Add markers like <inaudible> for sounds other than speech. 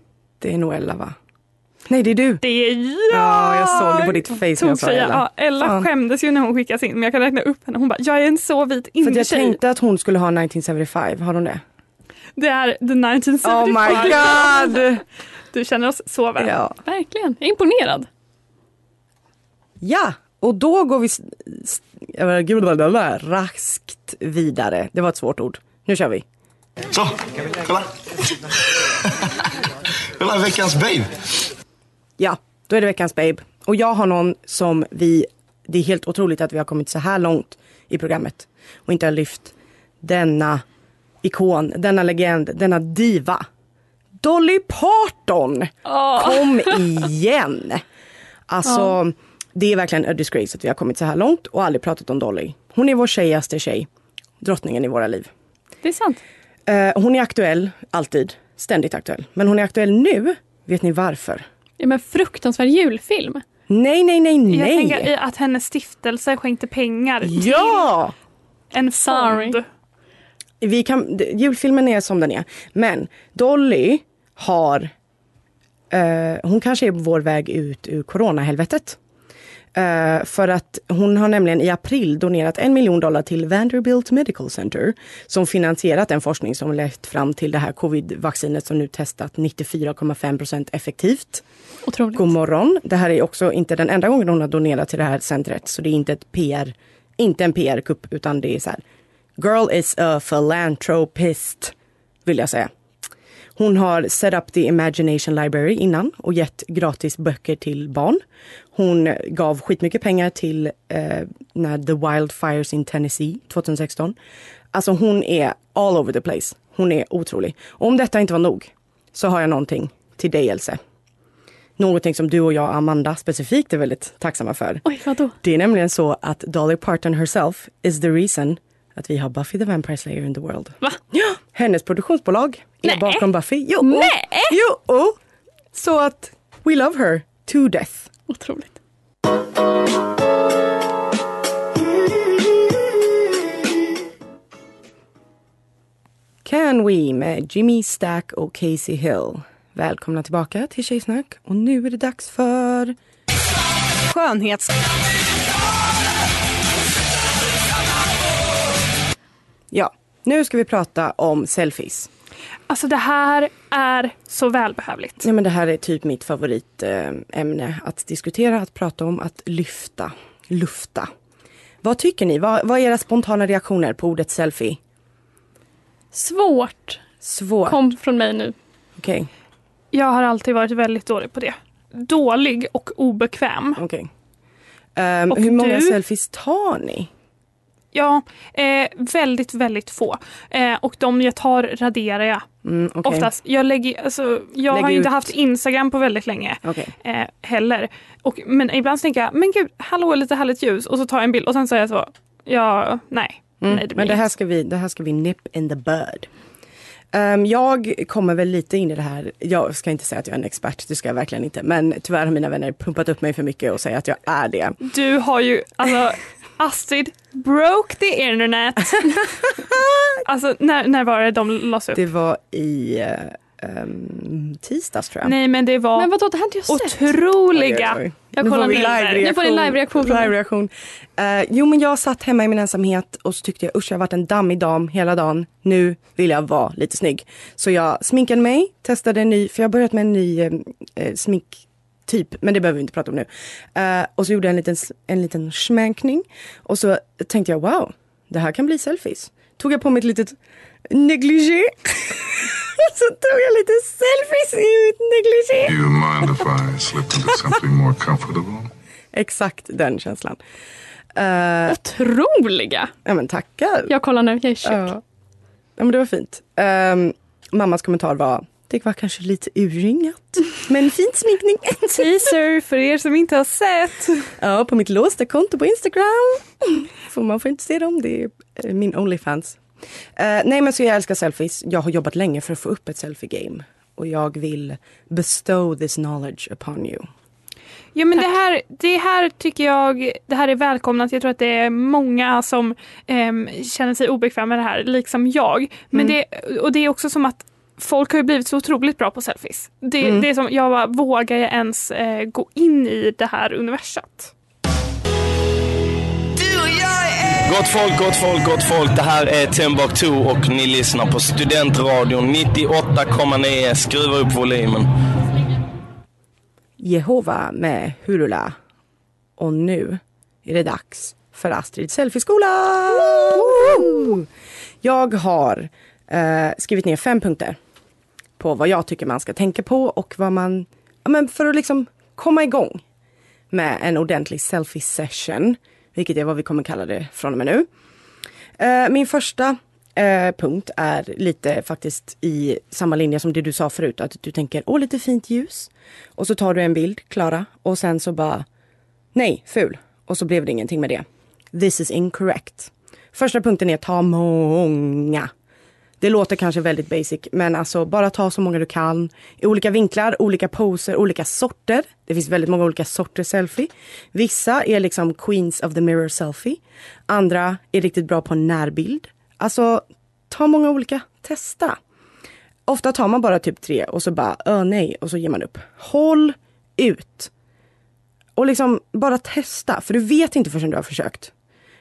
Det är nog Ella va? Nej, det är du. Det är jag! Ja, jag såg det på ditt face när jag sa. Ella. Ja, Ella Fan. skämdes ju när hon skickas in, men jag kan räkna upp henne. Hon bara, jag är en så vit För att jag indie-tjej. tänkte att hon skulle ha 1975. Har hon det? Det är the 1975. Oh my god! Du känner oss så väl. Ja. Verkligen. Jag är imponerad. ja, och då går vi raskt vidare. Det var ett svårt ord. Nu kör vi. Så, kolla. kolla veckans babe. Ja, då är det veckans babe. Och jag har någon som vi, det är helt otroligt att vi har kommit så här långt i programmet och inte har lyft denna ikon, denna legend, denna diva. Dolly Parton kom <laughs> igen. Alltså, det är verkligen a disgrace att vi har kommit så här långt och aldrig pratat om Dolly. Hon är vår tjejigaste tjej, drottningen i våra liv. Det är sant. Eh, hon är aktuell, alltid, ständigt aktuell. Men hon är aktuell nu, vet ni varför? Ja, men fruktansvärd julfilm. Nej, nej, nej, nej. Jag tänker i att hennes stiftelse skänkte pengar Ja! till en Sorry. fond. vi kan, julfilmen är som den är. Men Dolly har, eh, hon kanske är på vår väg ut ur coronahelvetet. Eh, för att hon har nämligen i april donerat en miljon dollar till Vanderbilt Medical Center som finansierat den forskning som lett fram till det här covid-vaccinet som nu testat 94,5 procent effektivt. Otroligt. God morgon. Det här är också inte den enda gången hon har donerat till det här centret så det är inte ett PR, inte en PR-kupp utan det är så här Girl is a philanthropist vill jag säga. Hon har set up the Imagination Library innan och gett gratis böcker till barn. Hon gav skitmycket pengar till eh, när The Wildfires in Tennessee 2016. Alltså hon är all over the place. Hon är otrolig. Och om detta inte var nog så har jag någonting till dig Else. Någonting som du och jag Amanda specifikt är väldigt tacksamma för. Oj, vadå? Det är nämligen så att Dolly Parton herself is the reason att vi har Buffy the Vampire Slayer in the world. Va? Ja, hennes produktionsbolag är Nej. bakom Buffy. Jo, Nej. jo. Så att we love her to death. Otroligt. Can We med Jimmy Stack och Casey Hill. Välkomna tillbaka till Tjejsnack och nu är det dags för Skönhets... Ja, nu ska vi prata om selfies. Alltså det här är så välbehövligt. Ja, men det här är typ mitt favoritämne att diskutera, att prata om, att lyfta, lufta. Vad tycker ni? Vad, vad är era spontana reaktioner på ordet selfie? Svårt. Svårt. Kom från mig nu. Okej, Jag har alltid varit väldigt dålig på det. Dålig och obekväm. okej. Ehm, Och hur många du? selfies tar ni? Ja, eh, väldigt, väldigt få. Eh, och de jag tar raderar jag Mm, okej. oftast. Jag, lägger, alltså, jag har Lägger inte ut. haft Instagram på väldigt länge Okej. eh, heller. Och, men ibland tänker jag, men gud, hallå lite härligt ljus. Och så tar jag en bild och sen säger jag så, ja, nej. Mm, nej det men det här, ska vi, det här ska vi nip in the bud. Ehm, jag kommer väl lite in i det här, jag ska inte säga att jag är en expert, det ska jag verkligen inte. Men tyvärr har mina vänner pumpat upp mig för mycket och säger att jag är det. Du har ju, alltså <laughs> Astrid broke the internet. <laughs> alltså när, när var det de lades upp? Det var i um, tisdags tror jag. Nej men det var Men vadå, det inte jag sett. otroliga. Oj, oj, oj. Jag Nu får vi bilder. Nu får ni live-reaktion mig. Live-reaktion. Eh, jo men jag satt hemma i min ensamhet och så tyckte jag usch jag har varit en dammig dam hela dagen. Nu vill jag vara lite snygg. Så jag sminkade mig, testade en ny, för jag har börjat med en ny eh, eh, sminktyp, men det behöver vi inte prata om nu. Eh, och så gjorde jag en liten, en liten schmänkning och så tänkte jag wow, det här kan bli selfies. Tog jag på mig ett litet negligé. <laughs> så tog jag lite selfies i mitt negligé. Do you mind if I slip into something more comfortable? <laughs> Exakt den känslan. Uh, Otroliga. ja men tackar. Jag kollar nu, jag är tjock. Ja. ja men det var fint. Ehm, mammas kommentar var, det var kanske lite urringat. Men fin sminkning. <laughs> Teaser för er som inte har sett. ja, på mitt låsta konto på Instagram. För man får inte se dem, det är eh, min Onlyfans. Uh, nej men så jag älskar selfies. Jag har jobbat länge för att få upp ett selfie-game. Och jag vill bestow this knowledge upon you. Ja men det här, det här tycker jag, det här är välkomnat. Jag tror att det är många som ehm, känner sig obekväma med det här, liksom jag. Men det, och det är också som att folk har ju blivit så otroligt bra på selfies. Det, Mm. det är som, jag bara, vågar jag ens eh, gå in i det här universat? Gott folk, gott folk, gott folk. Det här är Timbuktu och ni lyssnar på Studentradion 98,9. Skruva upp volymen. Jehova med Hurula. Och nu är det dags för Astrid Selfieskola! Jag har eh, skrivit ner fem punkter på vad jag tycker man ska tänka på och vad man, ja, men för att liksom komma igång med en ordentlig selfie session, vilket är vad vi kommer kalla det från och med nu. Eh, min första eh, punkt är lite faktiskt i samma linje som det du sa förut, att du tänker åh lite fint ljus. Och så tar du en bild, Klara, och sen så bara nej, ful. Och så blev det ingenting med det. This is incorrect. Första punkten är ta många. Det låter kanske väldigt basic, men alltså bara ta så många du kan. I olika vinklar, olika poser, olika sorter. Det finns väldigt många olika sorter selfie. Vissa är liksom queens of the mirror selfie. Andra är riktigt bra på närbild. Alltså, ta många olika, testa. Ofta tar man bara typ tre och så bara, öh nej, och så ger man upp. Håll ut. Och liksom bara testa, för du vet inte förrän du har försökt.